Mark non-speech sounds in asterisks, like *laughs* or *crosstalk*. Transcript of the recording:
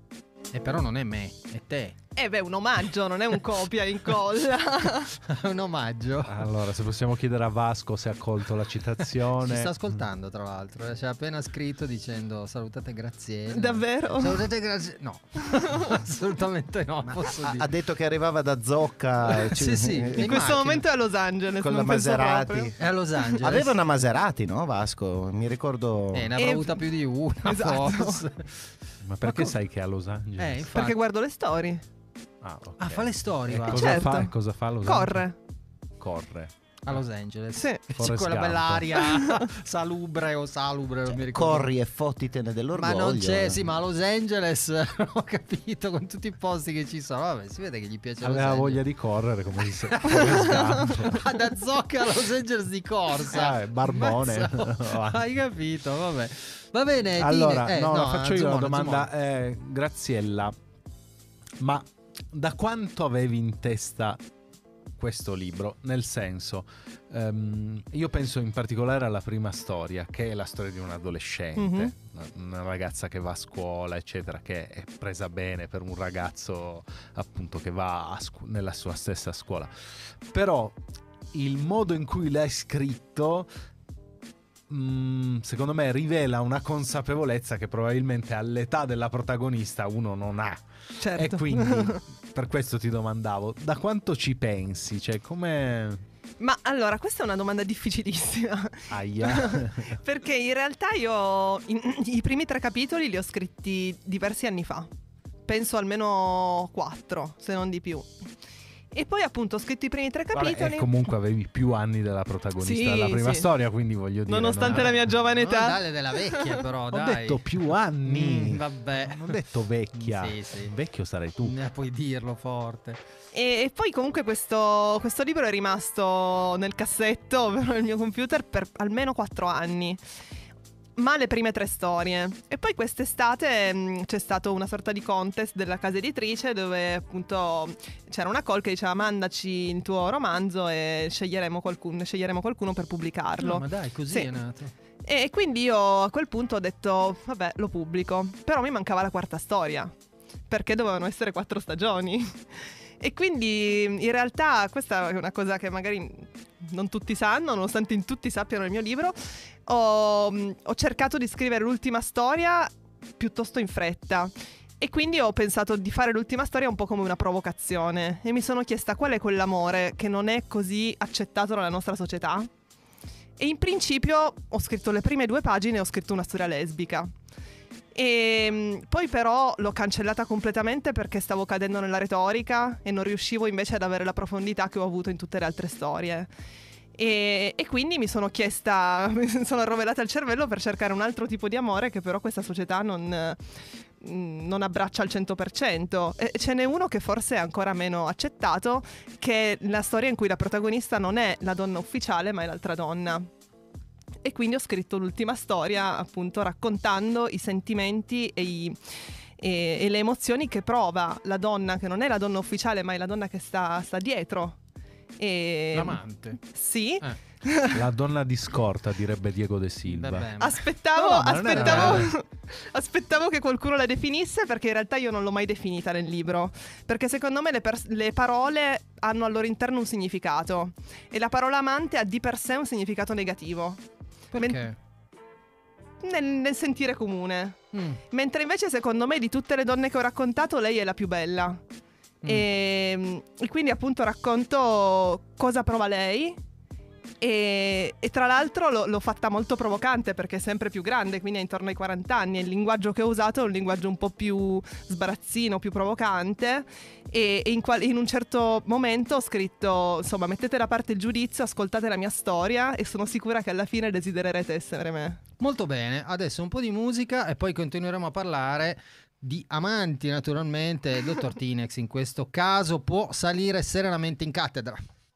E Eh, però non è me, è te. Eh beh, un omaggio, non è un copia e incolla. *laughs* un omaggio. Allora, se possiamo chiedere a Vasco se ha colto la citazione. *laughs* Ci sta ascoltando, tra l'altro. eh, Ci ha appena scritto dicendo salutate Graziella. *laughs* Davvero? Salutate Graziella. *laughs* No, assolutamente no. Posso Ha, dire. ha detto che arrivava da Zocca. *laughs* cioè, Sì, eh, sì, In in questo macchina. momento è a Los Angeles, Con la non penso proprio. Maserati. È a Los Angeles. Aveva una Maserati, no Vasco? Mi ricordo... Eh, ne avrà E- avuta più di una, Ehm, Esatto. forse. Mm. Ma perché Ma co- sai che è a Los Angeles? Eh, infatti. Perché guardo le storie. Ah, ok. Ah, fa le storie, E va. Eh, cosa, Certo. fa, cosa fa a Los Angeles? Corre. Corre. Ah. a Los Angeles. Sì. C'è Forrest quella Gump. bell'aria salubre o salubre, non mi ricordo. Corri e fottitene Ma dell'orgoglio. non c'è, sì, ma a Los Angeles *laughs* ho capito con tutti i posti che ci sono. Vabbè, si vede che gli piace Los Aveva Angeles. voglia di correre come *laughs* si sa. Forrest Gump. Ma Ah, da zocca a Los Angeles di corsa. Eh, barbone. *laughs* Mazza, Hai capito, vabbè. Va bene, Dine- allora, eh, no, faccio io Zumone, una domanda. Zumone. Eh, Graziella, ma da quanto avevi in testa questo libro? Nel senso, ehm, io penso in particolare alla prima storia, che è la storia di un adolescente, Mhm. una- una ragazza che va a scuola, eccetera, che è presa bene per un ragazzo appunto che va a scu- nella sua stessa scuola. Però il modo in cui l'hai scritto mm, secondo me rivela una consapevolezza che probabilmente all'età della protagonista uno non ha Certo. e *laughs* quindi per questo ti domandavo da quanto ci pensi cioè come Ma allora, questa è una domanda difficilissima. *laughs* aia Perché in realtà io in- i primi tre capitoli li ho scritti diversi anni fa. Penso almeno quattro, se non di più. E poi appunto ho scritto i primi tre Vabbè, capitoli. e comunque avevi più anni della protagonista Sì, della prima sì. storia quindi voglio dire Nonostante non- la mia giovane Non età. dale della vecchia, però, *laughs* ho dai. detto più anni Mm, vabbè. non ho detto vecchia Sì, sì. vecchio sarei tu Eh, Puoi dirlo forte. E, e poi comunque questo, questo libro è rimasto nel cassetto, ovvero nel mio computer, per almeno quattro anni. Ma le prime tre storie. E poi quest'estate mh, c'è stato una sorta di contest della casa editrice dove appunto c'era una call che diceva mandaci il tuo romanzo e sceglieremo qualcuno, sceglieremo qualcuno per pubblicarlo. No, ma dai, così Sì. è nato. E quindi io a quel punto ho detto, vabbè, lo pubblico. Però mi mancava la quarta storia, perché dovevano essere quattro stagioni. *laughs* E quindi in realtà questa è una cosa che magari non tutti sanno, nonostante in tutti sappiano il mio libro, ho, mm, ho cercato di scrivere l'ultima storia piuttosto in fretta. E quindi ho pensato di fare l'ultima storia un po' come una provocazione e mi sono chiesta qual è quell'amore che non è così accettato dalla nostra società. E in principio ho scritto le prime due pagine e ho scritto una storia lesbica. E mh, poi però l'ho cancellata completamente perché stavo cadendo nella retorica e non riuscivo invece ad avere la profondità che ho avuto in tutte le altre storie. E, e quindi mi sono chiesta, mi *laughs* sono arrovelata il cervello per cercare un altro tipo di amore che però questa società non, mh, non abbraccia al 100%. E ce n'è uno che forse è ancora meno accettato, che è la storia in cui la protagonista non è la donna ufficiale ma è l'altra donna. E quindi ho scritto l'ultima storia appunto raccontando i sentimenti e i- e- e le emozioni che prova la donna, che non è la donna ufficiale ma è la donna che sta, sta dietro. ehm, E... L'amante. Sì, Eh, La donna di scorta, direbbe Diego De Silva. vabbè, ma- aspettavo, No, no, ma non era *laughs* aspettavo, aspettavo che qualcuno la definisse perché in realtà io non l'ho mai definita nel libro, perché secondo me le, pers- le parole hanno al loro interno un significato e la parola amante ha di per sé un significato negativo perché? nel- nel sentire comune. Mm, Mentre invece secondo me di tutte le donne che ho raccontato lei è la più bella. E, e quindi appunto racconto cosa prova lei. E, e tra l'altro l'ho, l'ho fatta molto provocante perché è sempre più grande, quindi è intorno ai 40 anni. e Il linguaggio che ho usato è un linguaggio un po' più sbarazzino, più provocante. E, e in, qual- in un certo momento ho scritto: insomma, mettete da parte il giudizio, ascoltate la mia storia e sono sicura che alla fine desidererete essere me. Molto bene, adesso un po' di musica e poi continueremo a parlare di amanti naturalmente. Il *laughs* dottor Tinex in questo caso può salire serenamente in cattedra.